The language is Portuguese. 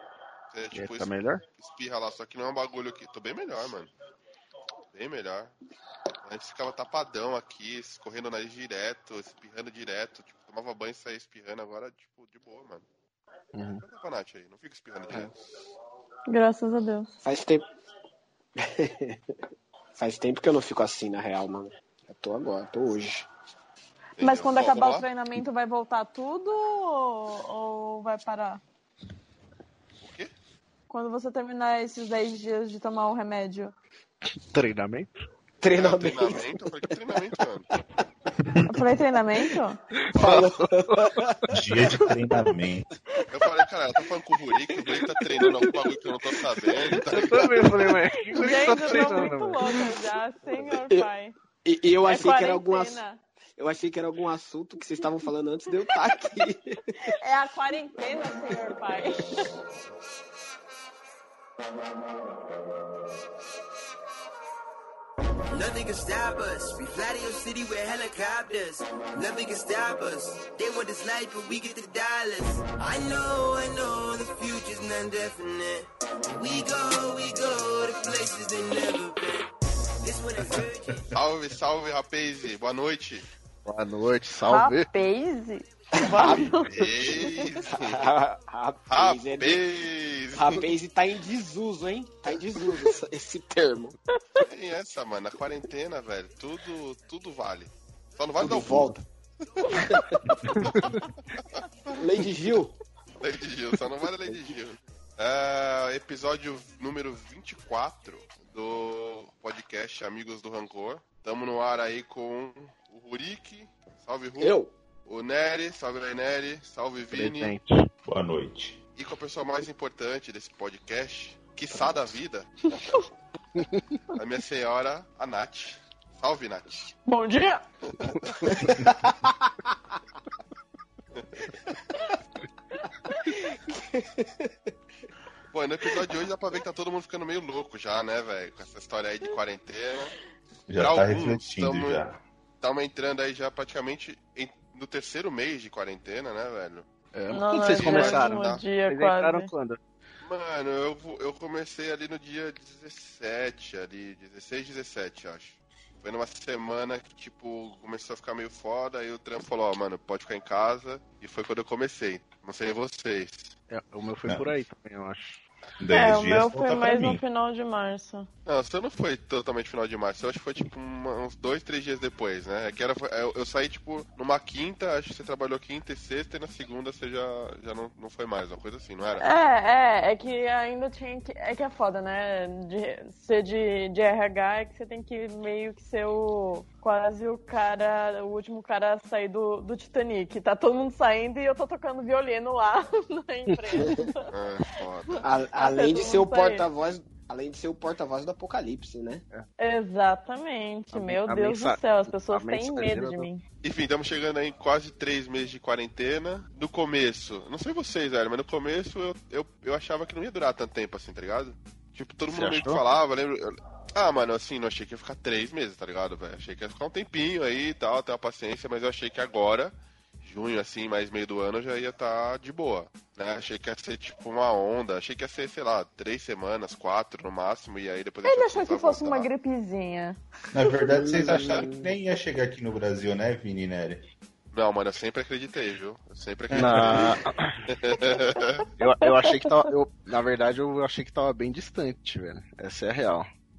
Você, tipo, tá melhor? espirra lá, só que não é um bagulho aqui. Tô bem melhor, mano. Bem melhor. Antes ficava tapadão aqui, escorrendo o nariz direto, espirrando direto. Tipo, tomava banho e saía espirrando, agora, tipo, de boa, mano. Uhum. Cadê a Nath aí? Não fica espirrando direto. Graças a Deus. Faz tempo. Faz tempo que eu não fico assim, na real, mano. Eu tô agora, tô hoje. Mas quando acabar o treinamento, vai voltar tudo ou, ou vai parar? O quê? Quando você terminar esses 10 dias de tomar o remédio. Treinamento? Treinamento. treinamento? Eu falei que treinamento, mano. Eu falei treinamento? Dia de treinamento. Eu falei, cara, ela tá falando com o Rurik, o Rurik tá treinando algum bagulho que eu não tô sabendo, tá Eu também falei, mas que que Gente, tá eu tô treinando, muito louca já, senhor Eu- pai. E, eu É achei que era algum ass- quarentena. Eu achei que era algum assunto que vocês estavam falando antes de eu estar aqui. É a quarentena, senhor pai. Nothing can stop us. We fly to your city with helicopters. Nothing can stop us. They want this life, but we get the dollars. I know, I know, the future's not definite. We go, we go to places they never been. Salve, salve, rapaz. Boa noite. Boa noite, salve. Rapaz? Rapaz, ele- rapaz. tá em desuso, hein? Tá em desuso essa- esse termo. Tem essa, mano. Na quarentena, velho, tudo, tudo vale. Só não vale dar Tudo o volta. Lady Gil. Lady Gil, só não vale Lady Gil. É, episódio número 24 do podcast Amigos do Rancor. Tamo no ar aí com o Rurik. Salve, Ru. Eu. O Nery. Salve Nery. Salve, Vini. Presente. Boa noite. E com a pessoa mais importante desse podcast, quiçá da vida, a minha senhora, a Nath. Salve, Nath. Bom dia! Pô, no episódio de hoje dá pra ver que tá todo mundo ficando meio louco já, né, velho? Com essa história aí de quarentena. Já Pra tá alguns, refletindo tamo- já. Estamos entrando aí já praticamente em- no terceiro mês de quarentena, né, velho? É, Não, quando vocês é começaram? tá? dia Vocês quase. entraram quando? Mano, eu, eu comecei ali no dia 17, ali, 16, 17, acho. Foi numa semana que, tipo, começou a ficar meio foda, aí o trampo falou, ó, mano, pode ficar em casa, e foi quando eu comecei. Não sei vocês. É, o meu foi Não. por aí também, eu acho. Dez É, o dias meu volta foi mais no final de março. Não, você não foi totalmente final de março, eu acho que foi tipo uma- uns dois, três dias depois, né? É que era, eu, eu saí tipo numa quinta, acho que você trabalhou quinta e sexta, e na segunda você já, já não, não foi mais, uma coisa assim, não era? É, é, é que ainda tinha que. É que é foda, né? De, ser de, de RH é que você tem que meio que ser o. Quase o cara, o último cara a sair do, do Titanic. Tá todo mundo saindo e eu tô tocando violino lá na empresa. É, foda. A- além de ser o porta-voz, além de ser o porta-voz do apocalipse, né? Exatamente. A- Meu a Deus do céu, as pessoas têm medo de do- mim. Enfim, estamos chegando aí em quase três meses de quarentena. No começo, não sei vocês, velho, mas no começo eu, eu, eu achava que não ia durar tanto tempo assim, tá ligado? Tipo, todo Você mundo meio que falava, lembro. Ah, mano, assim, não achei que ia ficar três meses, tá ligado, velho? Achei que ia ficar um tempinho aí e tal, ter uma paciência, mas eu achei que agora, junho, assim, mais meio do ano, já ia estar de boa. Né? Achei que ia ser tipo uma onda, achei que ia ser, sei lá, três semanas, quatro no máximo, e aí depois a Ele achou que fosse uma voltar. gripezinha. Na verdade, vocês acharam que nem ia chegar aqui no Brasil, né, Vini e Nery? Não, mano, eu sempre acreditei, viu? Eu sempre acreditei. Na... eu, eu achei que tava. Eu, na verdade, eu achei que tava bem distante, velho. Essa é a real.